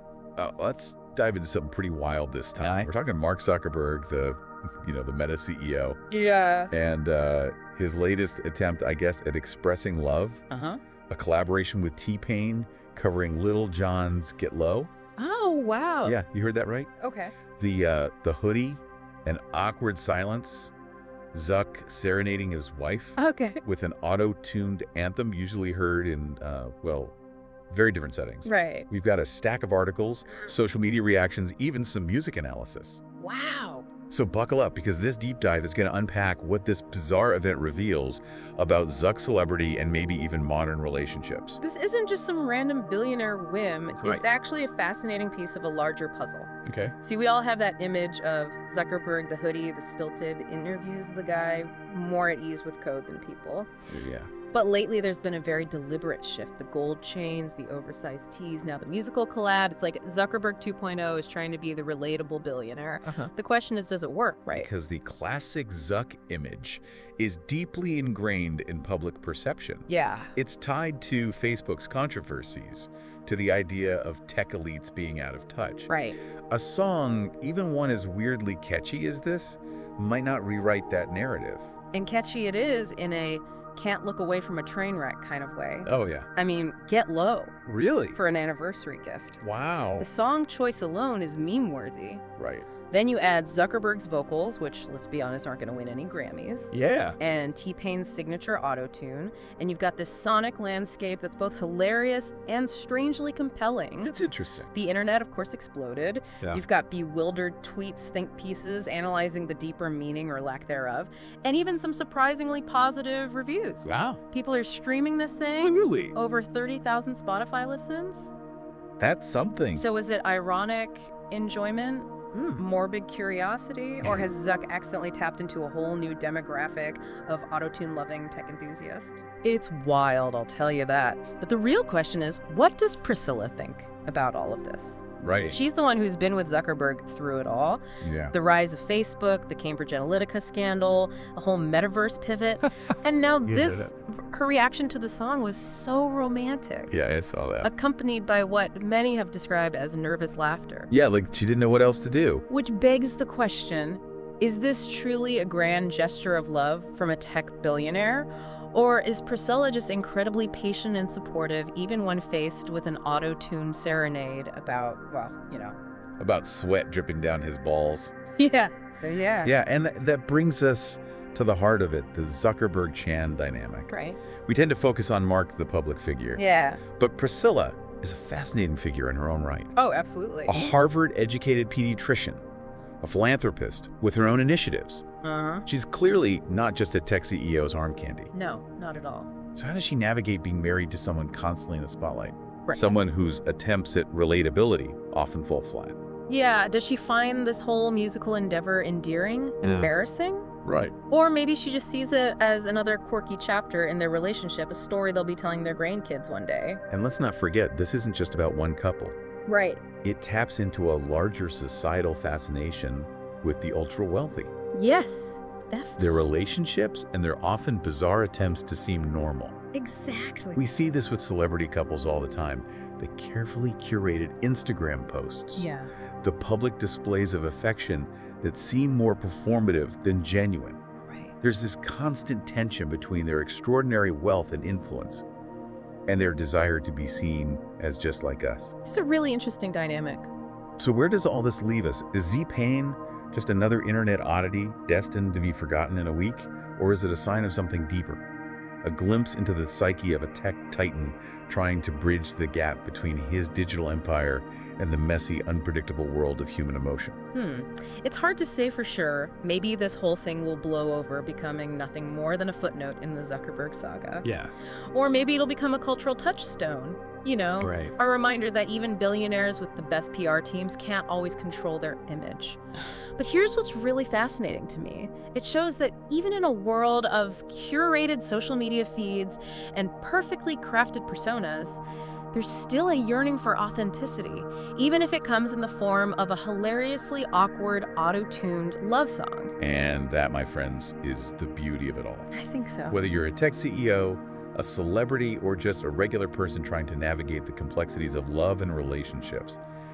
uh, let's dive into something pretty wild this time. All right. We're talking Mark Zuckerberg, the you know the Meta CEO, Yeah. and uh, his latest attempt, I guess, at expressing love, Uh huh. a collaboration with T Pain covering Lil Jon's "Get Low." Oh wow. Yeah, you heard that right. Okay. The uh, the hoodie, an awkward silence, Zuck serenading his wife Okay. with an auto-tuned anthem, usually heard in uh, well, very different settings. Right. We've got a stack of articles, social media reactions, even some music analysis. Wow. So buckle up because this deep dive is going to unpack what this bizarre event reveals about Zuck's celebrity and maybe even modern relationships. This isn't just some random billionaire whim. Right. It's actually a fascinating piece of a larger puzzle. Okay. See, we all have that image of Zuckerberg, the hoodie, the stilted, interviews the guy more at ease with code than people. Yeah. But lately, there's been a very deliberate shift. The gold chains, the oversized tees, now the musical collab. It's like Zuckerberg 2.0 is trying to be the relatable billionaire. Uh-huh. The question is, does it work? Right. Because the classic Zuck image is deeply ingrained in public perception. Yeah. It's tied to Facebook's controversies, to the idea of tech elites being out of touch. Right. A song, even one as weirdly catchy as this, might not rewrite that narrative. And catchy it is in a can't look away from a train wreck kind of way. Oh, yeah. I mean, get low Really? for an anniversary gift. Wow. The song choice alone is meme worthy. Right. Then you add Zuckerberg's vocals, which, let's be honest, aren't going to win any Grammys, Yeah. and T Pain's signature auto tune, and you've got this sonic landscape that's both hilarious and strangely compelling. That's interesting. The internet, of course, exploded. Yeah. You've got bewildered tweets, think pieces, analyzing the deeper meaning or lack thereof, and even some surprisingly positive reviews. Wow. People are streaming this thing. Oh, really? Over 30,000 Spotify listens. That's something. So is it ironic enjoyment, Hmm. morbid curiosity, or has Zuck accidentally tapped into a whole new demographic of autotune loving tech enthusiasts? It's wild, I'll tell you that. But the real question is what does Priscilla think about all of this? Right. She's the one who's been with Zuckerberg through it all yeah. the rise of Facebook, the Cambridge Analytica scandal, a whole metaverse pivot. and now You did this, her reaction to the song was so romantic, Yeah, I saw that. accompanied by what many have described as nervous laughter. yeah, like she didn't know what else to do. Which begs the question is this truly a grand gesture of love from a tech billionaire? Or is Priscilla just incredibly patient and supportive, even when faced with an auto tuned serenade about, well, you know. About sweat dripping down his balls. Yeah. Yeah. Yeah, and th- that brings us to the heart of it the Zuckerberg Chan dynamic. Right. We tend to focus on Mark, the public figure. Yeah. But Priscilla is a fascinating figure in her own right. Oh, absolutely. A Harvard educated pediatrician, a philanthropist with her own initiatives. Uh huh. She's clearly not just a tech CEO's arm candy. No, not at all. So, how does she navigate being married to someone constantly in the spotlight? Right. Someone whose attempts at relatability often fall flat. Yeah, does she find this whole musical endeavor endearing, Yeah. embarrassing? Right. Or maybe she just sees it as another quirky chapter in their relationship, a story they'll be telling their grandkids one day. And let's not forget, this isn't just about one couple. Right. It taps into a larger societal fascination with the ultra wealthy. Yes. Theft. Their relationships and their often bizarre attempts to seem normal. Exactly. We see this with celebrity couples all the time. The carefully curated Instagram posts, yeah. the public displays of affection that seem more performative than genuine. Right. There's this constant tension between their extraordinary wealth and influence and their desire to be seen as just like us. It's a really interesting dynamic. So, where does all this leave us? Is Z Pain just another internet oddity destined to be forgotten in a week? Or is it a sign of something deeper? A glimpse into the psyche of a tech titan trying to bridge the gap between his digital empire and the messy, unpredictable world of human emotion. Hmm. It's hard to say for sure. Maybe this whole thing will blow over, becoming nothing more than a footnote in the Zuckerberg saga. Yeah. Or maybe it'll become a cultural touchstone. You know, Right. a reminder that even billionaires with the best PR teams can't always control their image. But here's what's really fascinating to me it shows that even in a world of curated social media feeds and perfectly crafted personas, there's still a yearning for authenticity, even if it comes in the form of a hilariously awkward, auto tuned love song. And that, my friends, is the beauty of it all. I think so. Whether you're a tech CEO a celebrity, or just a regular person trying to navigate the complexities of love and relationships.